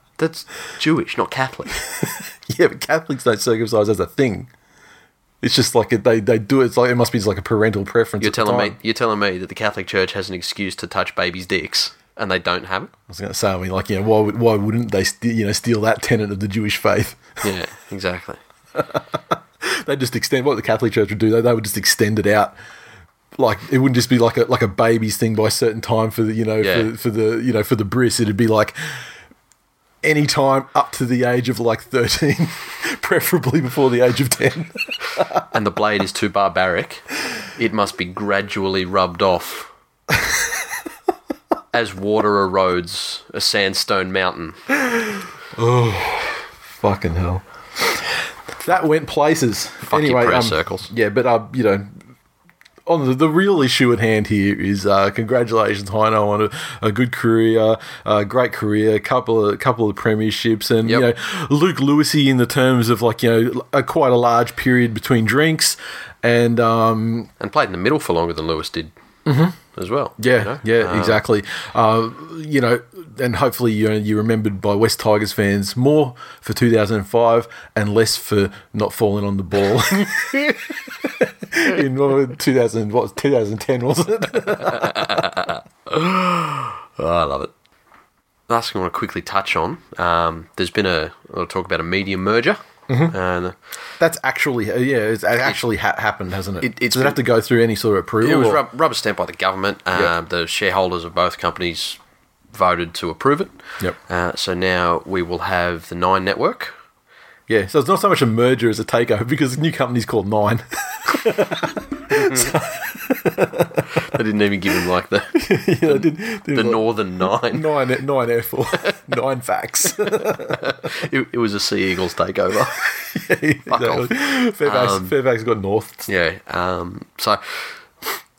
That's Jewish, not Catholic. Yeah, but Catholics don't circumcise as a thing. It's just like it, they they do it. It's like it must be just like a parental preference. You're at the telling me time. you're telling me that the Catholic Church has an excuse to touch babies' dicks, and they don't have it. I was going to say, I mean, like, you know, why would- why wouldn't they st- you know steal that tenet of the Jewish faith? Yeah, exactly. they just extend what the Catholic Church would do. They, they would just extend it out. Like it wouldn't just be like a like a baby's thing by a certain time for the you know Yeah. for, for the you know for the bris. It'd be like any time up to the age of like thirteen, preferably before the age of ten. And the blade is too barbaric. It must be gradually rubbed off. As water erodes a sandstone mountain. Fucking hell. That went places. your anyway, prayer um, circles. Yeah, but uh, you know, on the, the real issue at hand here is uh, congratulations, Hino, on a, a good career, a great career, couple of couple of premierships, and you Yep. know, Luke Lewisy in the terms of like you know, a quite a large period between drinks, and um, And played in the middle for longer than Lewis did as well. yeah, you know? yeah, exactly. Uh, you know, and hopefully you you remembered by West Tigers fans more for 2005 and less for not falling on the ball in what, was it, 2000 what 2010 was it? Oh, I love it. Last thing I want to quickly touch on um, there's been a, I'll talk about a media merger. Mm-hmm. And That's actually uh, yeah, it's it actually ha- happened, hasn't it? It- it's Does it have to been- go through any sort of approval? it was or- rub- rubber stamped by the government. Um, Yeah. The shareholders of both companies voted to approve it. Yep. Uh, so now we will have the Nine Network. Yeah, so it's not so much a merger as a takeover because the new company's called Nine. I didn't even give him like the yeah, they did, they the were like, Northern Nine. Nine, nine F or nine facts. It, it was a Sea Eagles takeover. off. Fairfax, Fairfax got North. yeah. Um, so